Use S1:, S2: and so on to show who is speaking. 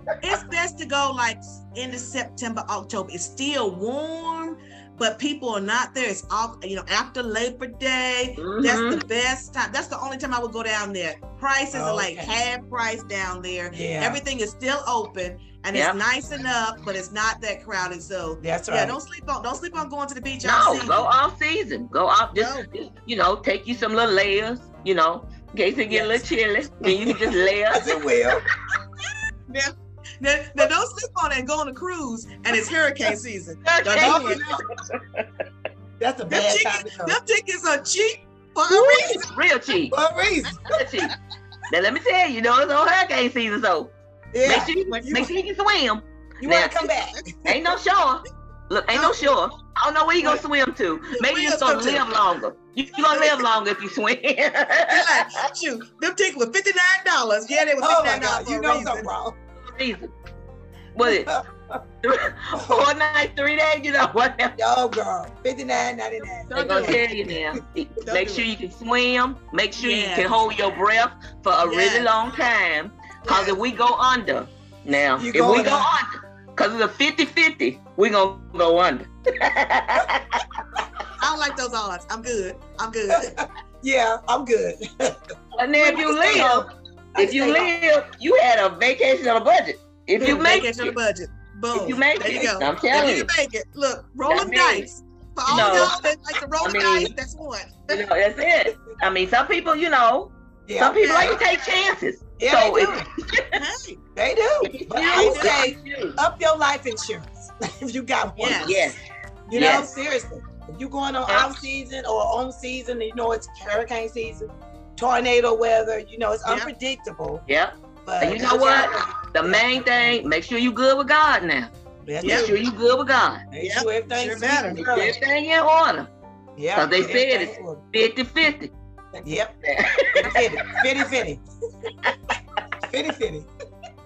S1: it's best to go like end of September, October. It's still warm, but people are not there. It's all you know after Labor Day. That's
S2: Mhm.
S1: the best time. That's the only time I would go down there. Prices are like
S3: Okay.
S1: half price down there.
S3: Yeah,
S1: Everything is still open and
S2: Yeah.
S1: it's nice enough, but it's not that crowded. So
S3: that's
S1: yeah,
S3: right.
S1: don't sleep on don't sleep on going to the beach. all
S2: No,
S1: season.
S2: go off season. Go off. Just, you know, take you some little layers. You know, in case it get a little chilly, then you can just lay up.
S3: As it will.
S1: Now, now don't sleep on it and go on a cruise and it's hurricane season. Now,
S2: Okay.
S1: don't-
S3: That's a
S1: them,
S3: bad time
S1: tickets,
S3: to go.
S1: them tickets are cheap for a reason.
S2: Real cheap.
S3: For a reason.
S2: Real cheap. Now let me tell you, you know it's on hurricane season, so
S3: Yeah.
S2: make sure you,
S3: When you-
S2: make sure you can swim.
S3: You
S2: Now,
S3: want to come back?
S2: Ain't no shore. Look, ain't no shore. I don't know where you gonna swim to. Maybe
S1: Where
S2: you're
S1: you
S2: gonna
S1: go to?
S2: live longer. You, you gonna live longer if you swim.
S1: They're like, shoot, them tickets were fifty nine dollars. Yeah, they were
S3: Oh
S1: fifty
S3: my
S1: nine dollars
S3: God,
S1: for
S3: you
S1: a
S3: know
S1: reason.
S3: something wrong.
S2: Reason. What is it? Four nights, three days, you know, whatever.
S3: Yo, girl, fifty nine ninety nine.
S2: They're
S1: Don't
S2: gonna
S1: do it.
S2: tell you now.
S1: do
S2: Make
S1: it.
S2: sure you can swim. Make sure you
S1: Yes.
S2: can hold your breath for a really
S1: Yes.
S2: long time. Cause if we go under now,
S3: You
S2: if we
S3: going
S2: go under, cause of the 50-50, we gonna go under.
S1: I don't like those odds. I'm good. I'm good.
S3: Yeah, I'm good.
S2: and then if you
S3: I stay
S2: live,
S3: I
S2: if you
S3: stay home.
S2: live, you had a vacation on a budget. If you make it,
S1: Vacation on the budget. Boom.
S2: if you make
S1: there
S2: it,
S1: you go.
S2: I'm telling
S1: If
S2: you.
S1: you make it, look, roll
S2: I
S1: them
S2: mean,
S1: dice. For all
S2: no.
S1: y'all that like to roll
S2: I
S1: the
S2: mean,
S1: dice, that's one.
S2: You know, that's it. I mean, some people, you know,
S3: Yeah,
S2: some people like to take chances.
S3: yeah
S2: so
S3: they,
S2: if
S3: do.
S1: Hey,
S3: they do.
S2: you
S3: But I would
S2: do,
S3: say
S2: you
S3: up your life insurance if you got one.
S1: Yes.
S2: do. Yes.
S3: You know,
S2: Yes.
S3: seriously. If you're going on
S2: Yeah.
S3: off season or on season, and you know it's hurricane season, tornado weather, you know, it's
S1: Yeah.
S3: unpredictable.
S2: Yep.
S3: But
S2: And you know what? The main thing, make sure you good with God now.
S3: Yeah,
S1: Yeah.
S2: Make sure you good with God.
S3: Make
S1: Yep.
S3: sure everything's
S1: Sure
S3: sweet
S1: better.
S3: and
S2: Get
S3: early.
S2: Everything in order.
S3: Yeah.
S2: 'Cause they said
S3: everything
S2: it's-
S3: will-
S2: 50 50.
S3: Yep.
S2: Mm-hmm.
S3: Fitty, fitty, fitty. Fitty, fitty.